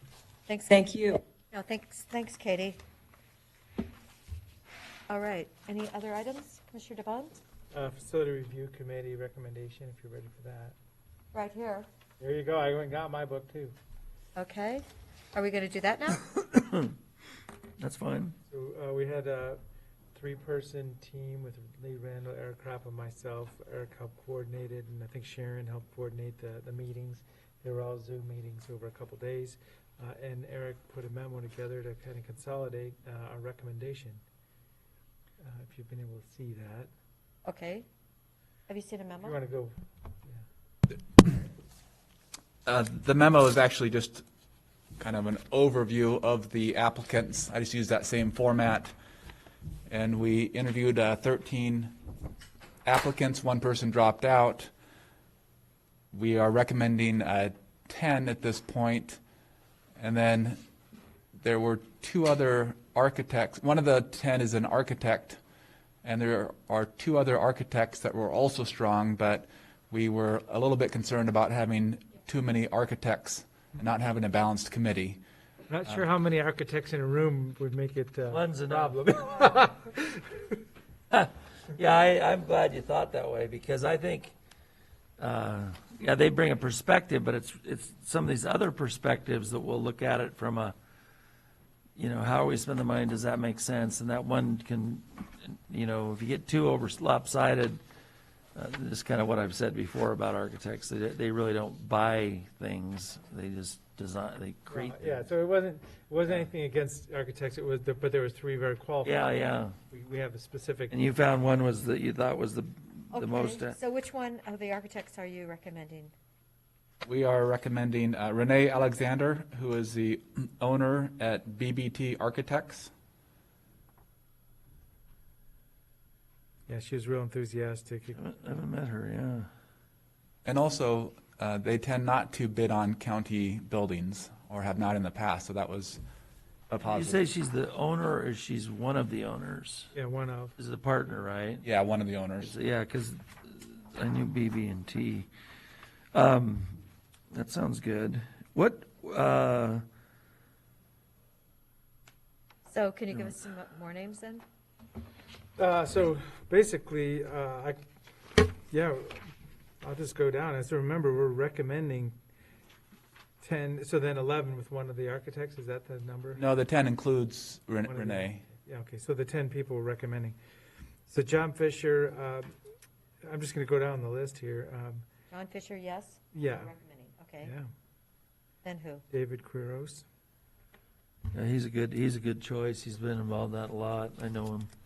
Thanks. Thank you. No, thanks, thanks, Katie. All right, any other items, Commissioner Devon? Uh, Facility Review Committee recommendation, if you're ready for that. Right here. There you go, I went and got my book too. Okay, are we going to do that now? That's fine. So uh, we had a three-person team with Lee Randall, Eric Krapp, and myself. Eric helped coordinated, and I think Sharon helped coordinate the, the meetings. They were all Zoom meetings over a couple days. Uh, And Eric put a memo together to kind of consolidate uh, our recommendation. Uh, If you've been able to see that, Okay. Have you seen a if you memo? want to go, Uh, The memo is actually just kind of an overview of the applicants. I just used that same format. And we interviewed uh, 13 applicants, one person dropped out. We are recommending uh, 10 at this point. And then there were two other architects. One of the 10 is an architect, and there are two other architects that were also strong, but we were a little bit concerned about having too many architects and not having a balanced committee. not sure how many architects in a room would make it uh, a One's enough. problem. Yeah, I, I'm glad you thought that way, because I think, uh, yeah, they bring a perspective, but it's, it's some of these other perspectives that we'll look at it from a, you know, how we spend the money, does that make sense? And that one can, you know, if you get too over lopsided, uh, this is kind of what I've said before about architects, they, they really don't buy things, they just design, they create. Well, Yeah, so it wasn't, it wasn't anything against architects, it was, the- but there was three very qualified. Yeah, yeah, We- We have a specific, and you found one was that you thought was the, the most. uh, uh, Okay, so which one of the architects are you recommending? We are recommending uh, Renee Alexander, who is the owner at BBT Architects. yeah, she was real enthusiastic. I haven't met her, yeah. And also, uh, they tend not to bid on county buildings, or have not in the past, so that was a You say positive. she's the owner or she's one of the owners? Yeah, one of, Is the partner, right? Yeah, one of the owners. So, Yeah, because I knew BB and T. Um, that sounds good. What, uh, So can you give us some more names then? uh, so basically, uh, I, yeah, I'll just go down. As I remember, we're recommending ten, so then eleven with one of the architects, is that the number? No, the 10 includes Ren- One of the- Renee. Yeah, okay, so the ten people we're recommending. So John Fisher, uh, I'm just gonna go down the list here, um, John Fisher, yes? yeah, Recommending, okay. yeah, Then who? David Quiros. yeah, he's a good, he's a good choice. He's been involved in that a lot. I know him.